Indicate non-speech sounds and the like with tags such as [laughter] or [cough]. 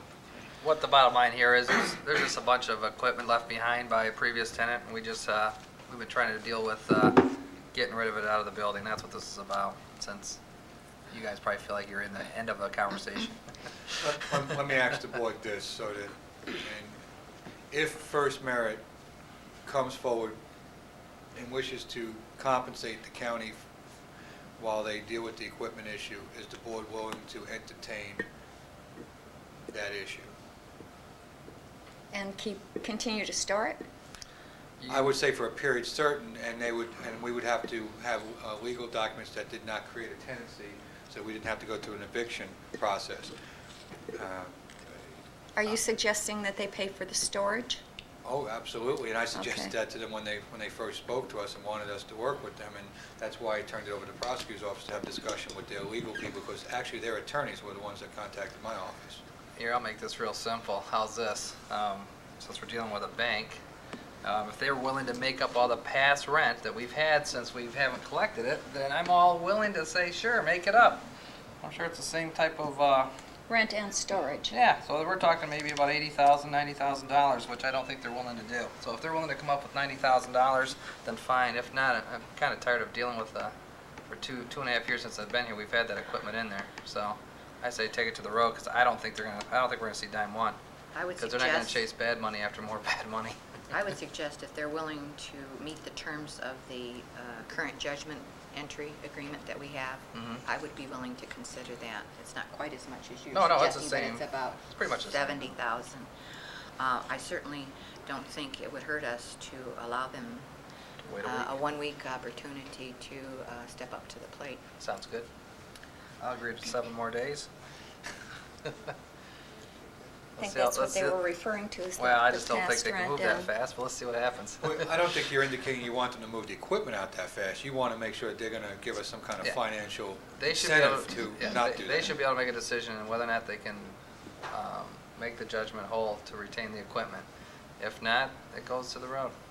What the bottom line here is, is there's just a bunch of equipment left behind by a previous tenant, and we just, uh, we've been trying to deal with, uh, getting rid of it out of the building. That's what this is about, since you guys probably feel like you're in the end of a conversation. Let- let- Let me ask the [laughs] board this, so that, and if First Merit comes forward and wishes to compensate the county while they deal with the equipment issue, is the board willing to entertain that issue? And keep, continue to store it? I would say for a period certain, and they would, and we would have to have uh, legal documents that did not create a tenancy, so we didn't have to go through an eviction process. Uh, Are you suggesting that they pay for the storage? Oh, absolutely, and I suggested Okay. that to them when they, when they first spoke to us and wanted us to work with them, and that's why I turned it over to the prosecutor's office to have discussion with their legal people, because actually their attorneys were the ones that contacted my office. Here, I'll make this real simple. How's this? Um, since we're dealing with a bank, um, if they're willing to make up all the past rent that we've had since we haven't collected it, then I'm all willing to say, sure, make it up. I'm sure it's the same type of, uh, Rent and storage. Yeah, so we're talking maybe about eighty thousand, ninety thousand dollars, which I don't think they're willing to do. So if they're willing to come up with ninety thousand dollars, then fine. If not, I- I'm kind of tired of dealing with, uh, for two, two and a half years since I've been here, we've had that equipment in there. So I say take it to the road, because I don't think they're gonna, I don't think we're gonna see dime one. I would Because they're not gonna suggest, chase bad money after more [laughs] bad money. I would suggest if they're willing to meet the terms of the uh, current judgment entry agreement that we have, Mhm. I would be willing to consider that. It's not quite as much as you're No, no, it's the suggesting, but it's same. about It's pretty much the same. 70,000. Uh, I certainly don't think it would hurt us to allow them Wait a uh, a week. one-week opportunity to uh, step up to the plate. Sounds good. I'll agree to seven more days. [laughs] I think that's what they were referring to as the the Well, I just past don't think they can rent move that and- fast, but let's see what happens. [laughs] Well, I don't think you're indicating you want them to move the equipment out that fast, you want to make sure that they're going to give us some kind of Yeah. financial [laughs] They should be able incentive to, yeah, to not they, do they that. should be able to make a decision on whether or not they can um, make the judgment whole to retain the equipment. If not, it goes to the road.